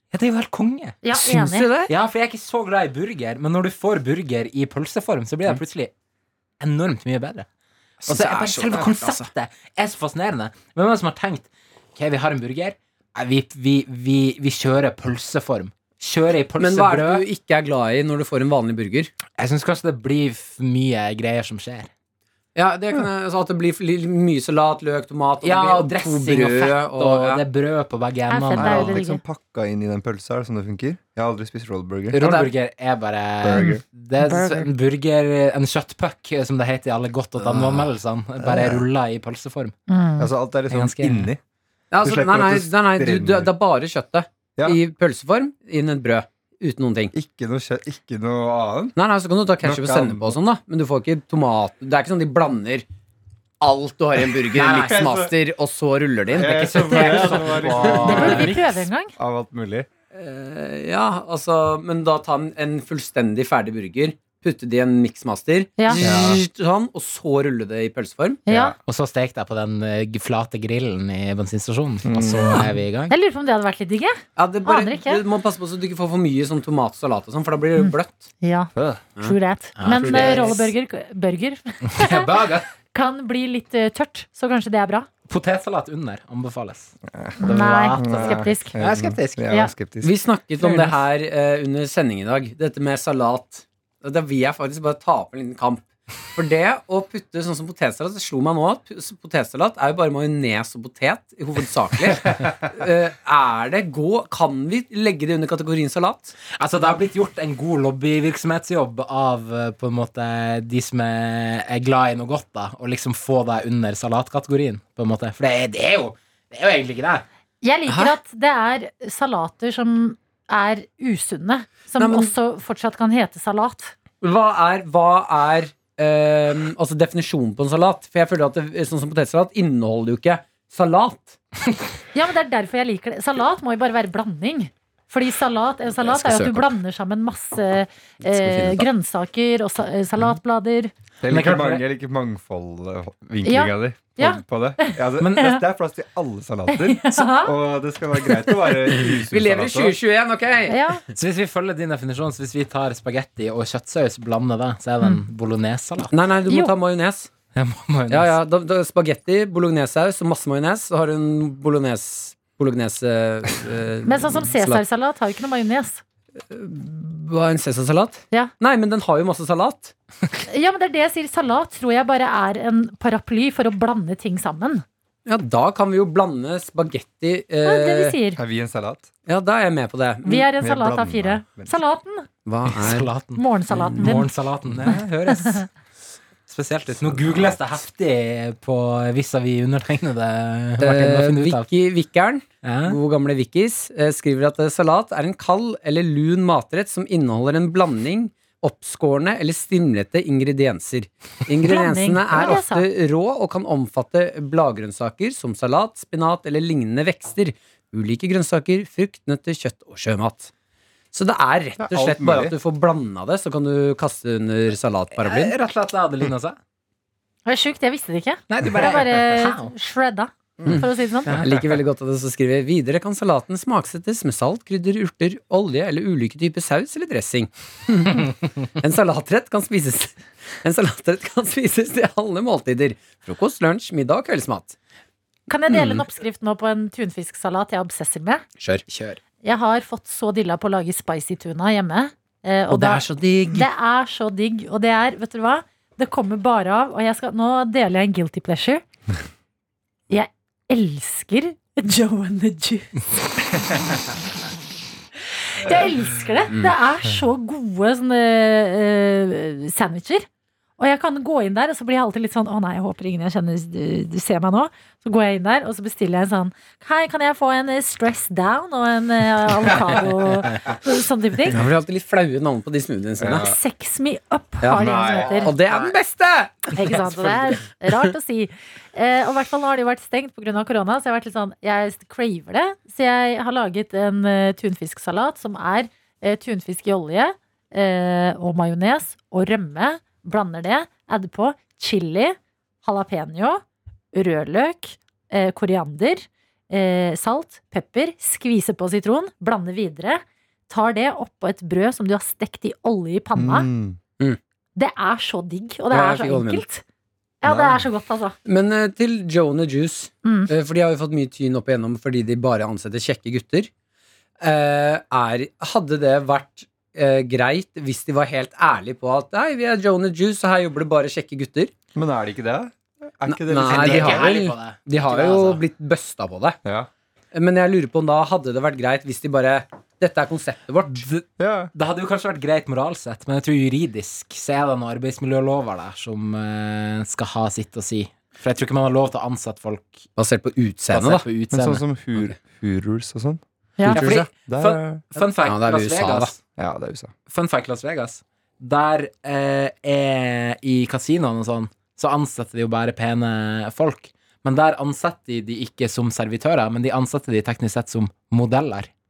Ja, det er jo helt konge. Ja, Syns enig. du det? Ja, for jeg er ikke så glad i burger, men når du får burger i pølseform, så blir det plutselig enormt mye bedre. synes Altså, det Mm. jeg er bare, så selve rart, konseptet er så fascinerende. Hvem er det som har tenkt Ok, vi har en burger. Nei, Vi, vi, vi, vi kjører pølseform. Kjører i Men hva er det pølsebrød. du ikke er glad i når du får en vanlig burger? Jeg syns kanskje det blir for mye greier som skjer. Ja, det kan jeg, altså At det blir for li- mye salat, løk, tomat Ja, det blir og to dressing og brød, fett, og, ja. det er brød på begge er fett, Er det endene. jo alt det liksom digge. pakka inn i den pølsa? Er det sånn det funker? Jeg har aldri spist rollburger. Rollburger er bare Burger. Det er Burger. en burger En kjøttpuck, eh, som det heter i alle godt og anmeldelsene. Bare rulla i pølseform. Mm. Altså, alt er liksom Ganske- inni. Ja, altså, Du slipper nei, nei, at det nei, nei du, du, brenner. det er bare kjøttet. Ja. I pølseform, inn et brød. Uten noen ting. Ikke noe kjøtt, ikke noe annet. Nei, nei, Så kan du ta ketsjup og Knockout. sennep og sånn, da. Men du får ikke tomat Det er ikke sånn de blander alt du har i en burger, Nei, nei. mixmaster, og så ruller det inn. Jeg så for meg at det var Det liksom burde vi prøve en gang. Av alt mulig. Eh, ja, altså Men da ta en, en fullstendig ferdig burger, putte det i en mixmaster, Ja. sånn, og så rulle det i pølseform. Ja. Og så stekte jeg på den eh, g- flate grillen i bensinstasjonen, og så er vi i gang. Jeg lurer på om det hadde vært litt digg. jeg. Ja, det bare, Aner ikke. Mm. Du må passe på så du ikke får for mye sånn tomat og salat og sånn, for da blir det bløtt. Ja, true that. Ja, Men true eh, that. rolleburger burger, Burger. kan bli litt eh, tørt, så kanskje det er bra. Potetsalat under anbefales. Det Nei, var- skeptisk. Jeg er skeptisk. Jeg Ja. er skeptisk. Vi snakket om det her eh, under sending i dag, dette med salat. Og Da vil jeg faktisk bare ta opp en liten kamp. For det å putte sånn som potetsalat Det slo meg nå at p- potetsalat er jo bare majones og potet hovedsakelig. Eh, er det gå Kan vi legge det under kategorien salat? Altså, det har blitt gjort en god lobbyvirksomhetsjobb av eh, på en måte de som er er glad i noe godt, da, og liksom få deg under salatkategorien, på en måte. For det er, det er jo det er jo egentlig ikke det. Jeg liker Hæ? at det er salater som er usunne, som Nei, men- også fortsatt kan hete salat. Hva er, hva er eh, altså definisjonen på en salat? For jeg føler at det, sånn som potetsalat inneholder jo ikke salat. Ja, men det er derfor jeg liker det. Salat må jo bare være blanding. Fordi salat, en salat skal er jo at du søke opp. blander sammen masse eh, finne ut av. grønnsaker og sa eh, salatblader. Jeg Men det er liker, klart- mange, jeg liker mangfoldvinklinga Ja. di på, Ja. på det. Ja, det, Men- det. Det er plass til alle salater, og det skal være greit å være usunn Vi lever i salat også. 2021, ok? Ja, Så hvis vi følger din definisjon, så hvis vi tar spagetti og kjøttsaus, blander det, så er det en bolognesalat. Nei, nei, du må Jo. ta majones. Ja, må- må jo Ja, ja, nesten- da, da, spagetti, bolognesaus og masse majones. Så har du en bolognese Bolognese eh, Men sånn som salat. cæsarsalat har jo ikke noe majones. Hva er en cæsarsalat? Ja. Nei, men den har jo masse salat. Ja, men det er det jeg sier. Salat tror jeg bare er en paraply for å blande ting sammen. Ja, da kan vi jo blande spagetti Det er det vi eh, sier. Er vi en salat? Ja, da er jeg med på det. Mm. Vi er en vi er salat av fire. blandende mennesker. Salaten. Hva er Salaten. Morgensalaten din. Morgensalaten. Det høres spesielt ut. Nå googles det heftig på vis-à-vis undertegnede. Martin, hva eh, finner du ut av? Vicky Vikkeren, Ja. god gamle Vikkis, eh, skriver at eh, salat er en kald eller lun matrett som inneholder en blanding oppskårne eller strimlete ingredienser. Ingrediensene Blanding, det var er det jeg sa. ofte rå og kan omfatte bladgrønnsaker som salat, spinat eller lignende vekster, ulike grønnsaker, frukt, nøtter, kjøtt og sjømat. Så det er rett Det er og alt slett bare mulig. at du får blanda det, så kan du kaste under salatparaplyen. Eh, Rett og slett det hadde lignet seg. Det er sjukt, jeg visste det ikke. Nei, du Det er bare, bare Wow. shredda, Mm. for å si det sånn. Jeg liker veldig godt at det så skriver Videre kan salaten smaksettes med salt, krydder, urter, olje eller ulike typer saus eller dressing. en salatrett kan spises En salatrett kan spises til alle måltider. Frokost, lunsj, middag og kveldsmat. Kan jeg Mm. dele en oppskrift nå på en tunfisksalat jeg obsesser med? Kjør. Kjør. Jeg har fått så dilla på å lage spicy tuna hjemme. eh, Og det er så digg. det er så digg. Og det er, vet du hva, det kommer bare av. Og jeg skal, nå deler jeg en guilty pleasure. Jeg elsker Joe and the Juice. Jeg elsker det. Det er så gode sånne eh, sandwicher. Og jeg kan gå inn der, og så blir jeg alltid litt sånn Å nei, jeg håper ingen jeg kjenner du, du ser meg nå. Så går jeg inn der, og så bestiller jeg en sånn Hei, kan jeg få en eh, stress down og en eh, avokado? Sånn type ting. Jeg blir alltid litt flaue navn på de smoothiene sine. Sex me up Ja, har de en som heter. Og det er den beste! Ikke sant? Og det er rart å si. Eh, og i hvert fall nå har de vært stengt pga. korona, så jeg har vært litt sånn Jeg craver det. Så jeg har laget en eh, tunfisksalat som er eh, tunfisk i olje eh, og majones og rømme. Blander det. Adder på chili, jalapeño, rødløk, eh, koriander, eh, salt, pepper. Skviser på sitron. Blander videre. Tar det oppå et brød som du har stekt i olje i panna. Mm. Det er så digg, og det Ja, jeg er så fikk holde med enkelt. Ja, det er så godt, altså. Men eh, til Jonah Juice, Mm. eh, for de har jo fått mye tyn opp igjennom fordi de bare ansetter kjekke gutter. Eh, er, hadde det vært eh, greit hvis de var helt ærlige på at Hei, vi er Jonah Juice, og her jobber det bare kjekke gutter? Men er det ikke det? Er ikke det Nei, liksom- de Jeg er har ikke ærlig vel- på det. De har Ikke det, jo altså. blitt busta på det. Ja. Men jeg lurer på om da hadde det vært greit hvis de bare Dette er konseptet vårt. Det, ja. det hadde jo kanskje vært greit moralsk sett, men jeg tror juridisk så er det noen arbeidsmiljølover der som eh, skal ha sitt å si. For jeg tror ikke man har lov til å ansette folk Basert på utseendet, da. basert på Men sånn utseende. som hur, Hurus og sånn? Ja. Ja, fordi, Der, Fun- fun fact, Ja, det er Las USA, Vegas, ja, det er USA. fun fact Las Vegas Der eh, er i kasinoene og sånn, så ansetter de jo bare pene folk. Men der ansetter de de ikke som servitører, men de ansetter de teknisk sett som modeller.